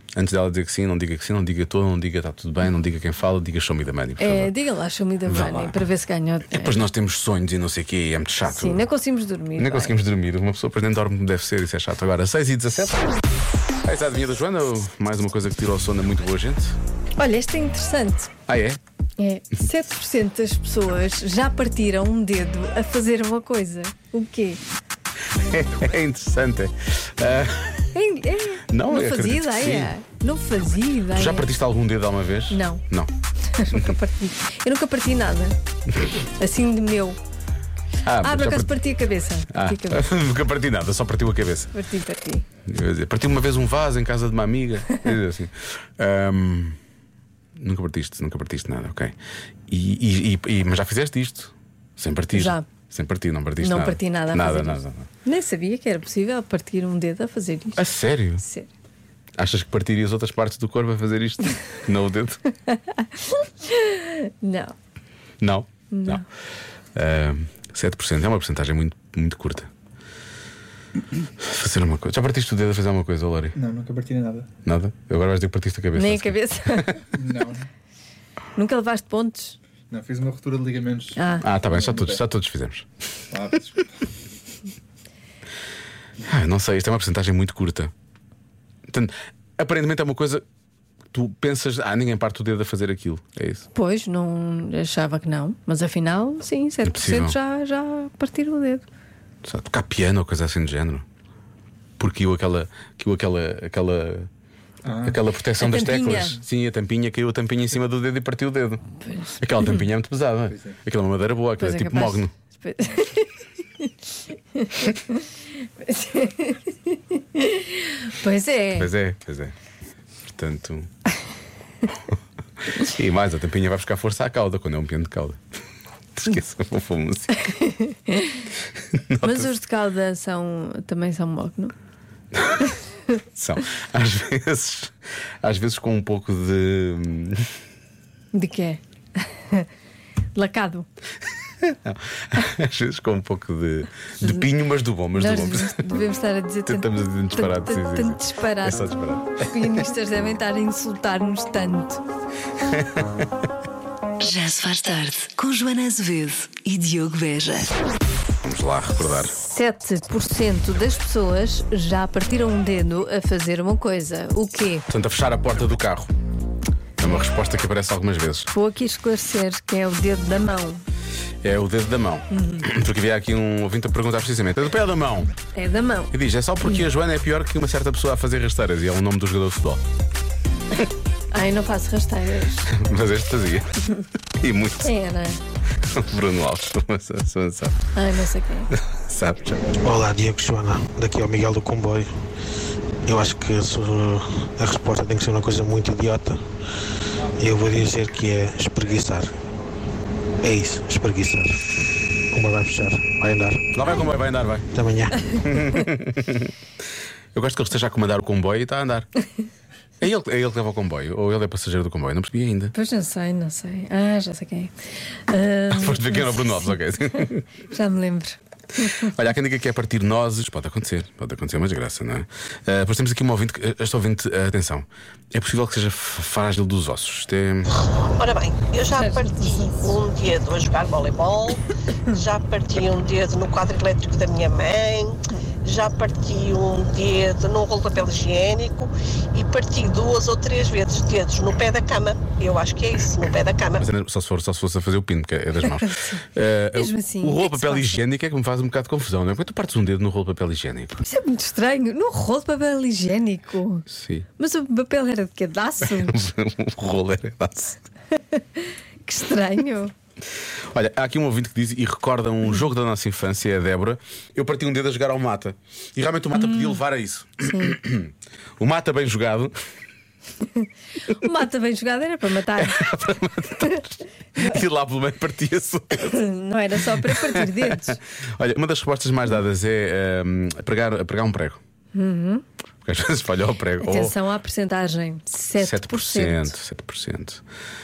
Antes dela dizer que sim, não diga que sim, não diga todo, não diga está tudo bem, não diga quem fala, diga show me the money. por É, favor. diga lá, show me the Vá money, lá. É, para ver se ganhou. E depois nós temos sonhos e não sei o quê, e é muito chato. Sim, não é? conseguimos dormir. Nem vai. conseguimos dormir. Uma pessoa depois nem dorme como deve ser, isso é chato. Agora, 6 e 17 Eis a adivinha da Joana, mais uma coisa que tirou o sono a muito boa gente. Olha, este é interessante. Ah, é? É, 7% das pessoas já partiram um dedo a fazer uma coisa. O quê? É interessante. Ah, É, é. Não, eu fazia acredito que ideia. Não fazia ideia. tu já partiste algum dedo alguma vez? Não. Não. nunca parti. Eu nunca parti nada. Assim de meu. Ah, por já acaso parti- parti a cabeça. Parti a cabeça. Ah, nunca parti nada, só partiu a cabeça. Parti, parti. Eu ia dizer, Parti uma vez um vaso em casa de uma amiga. Eu ia dizer assim. ahm, nunca partiste, nunca partiste nada, ok. E, e- e- e- mas já fizeste isto? Sem partir? Já. Sem partir, não partiste Não nada. parti nada a Nada, fazer nada, isto. nada. Nem sabia que era possível partir um dedo a fazer isto. A sério? Sério. Achas que partirias outras partes do corpo a fazer isto? Não o dedo? Não. Não. Não. Ah, 7% é uma porcentagem muito, muito curta. Fazer uma coisa. Já partiste o dedo a fazer uma coisa, Lori? Não, nunca parti em nada. Nada? Eu agora vais dizer que partiste a cabeça. Nem a a seguir. cabeça. Não, Nunca levaste pontos? não, fiz uma ruptura de ligamentos. Ah, Ah, tá bem, já todos, já todos fizemos. Ah, peço desculpa. Ah, não sei, isto é uma porcentagem muito curta. Portanto, aparentemente é uma coisa que tu pensas, ah, ninguém parte o dedo a fazer aquilo. É isso. pois, não achava que não. Mas afinal, É sim, 7% Impossível. já, já partiram o dedo. É Só tocar piano ou coisa assim do género. Porque eu aquela. Que eu aquela. aquela Aquela proteção A das tampinha. teclas. Sim, a tampinha caiu a tampinha em cima do dedo e partiu o dedo. Aquela tampinha é muito pesada. Aquela é uma madeira boa, aquela Pois é é tipo capaz- mogno. Pois é. Pois é, pois é. Portanto. e mais, a tampinha vai buscar força à cauda quando é um piano de cauda. Esqueça, vou pôr música. tá. Mas os de cauda são, também são mogno. São. Às vezes, às vezes com um pouco de. De quê? Lacado. Não. Às vezes com um pouco de, de pinho, mas do bom, mas do Nós bom. devemos- devemos estar a dizer tanto- Estamos a dizer disparado, sim, tanto- sim, sim. tanto disparado. É só disparado. Os pianistas devem estar a insultar-nos tanto. Já se faz tarde com Joana Azevedo e Diogo Beja. Vamos lá recordar. 7% das pessoas já partiram um dedo a fazer uma coisa. O quê? Portanto, a fechar a porta do carro. É uma resposta que aparece algumas vezes. Vou aqui esclarecer que é o dedo da mão. É o dedo da mão. Porque havia aqui um ouvinte a perguntar precisamente: é do pé ou da mão? É da mão. E diz: é só porque a Joana é pior que uma certa pessoa a fazer rasteiras. E é o nome do jogador de futebol. Ai, não faço rasteiras. Mas este fazia. E muito. Quem era? Bruno Alves, não sabe. Ai, não sei quem. Sabe, já. Olá, Diego Joana, daqui é o Miguel do Comboio. Eu acho que se- a resposta tem que ser uma coisa muito idiota. Eu vou dizer que é espreguiçar. É isso, espreguiçar. Uma vai fechar, vai andar. Lá vai o comboio, vai andar, vai. Até amanhã. Eu gosto que ele esteja a comandar o comboio e está a andar. É ele, é ele que leva o comboio, ou ele é passageiro do comboio, não percebi ainda. Pois não sei, não sei. Ah, já sei quem é. Ah, Foste ver quem era o Bruno Alves, ok. já me lembro. Olha, há quem diga que é partir nozes, pode acontecer, pode acontecer uma desgraça, não é? Ah, depois temos aqui uma ouvinte, que- esta ouvinte, ah, atenção, é possível que seja f- frágil dos ossos. Isto é. Ora bem, eu já parti um dedo a jogar voleibol, já parti um dedo no quadro elétrico da minha mãe, já parti um dedo num rolo de papel higiênico e parti duas ou três vezes dedos no pé da cama. Eu acho que é isso, no pé da cama. Mas ainda só se, for, só se fosse a fazer o pino, que é das mãos. Ah, Mesmo assim, o rolo é que de se papel faz. higiênico é que me faz um bocado de confusão, não é? Quando tu partes um dedo no rolo de papel higiênico. Isso é muito estranho. Num rolo de papel higiênico. Sim. Mas o papel era de que? De aço? o rolo é era laço. Que estranho. Olha, há aqui um ouvinte que diz e recorda Hum. um jogo da nossa infância, a Débora. Eu parti um dedo a jogar ao mata. E realmente o mata Hum. podia levar a isso. o mata bem jogado. O mata bem jogado era para matar. e lá pelo meio partia-se. o dedo. Não era só para partir dedos. Olha, uma das respostas mais dadas é hum, pregar, pregar um prego. Uhum. Porque às vezes falha o prego. Oh, Ou Atenção à porcentagem: 7%, 7%.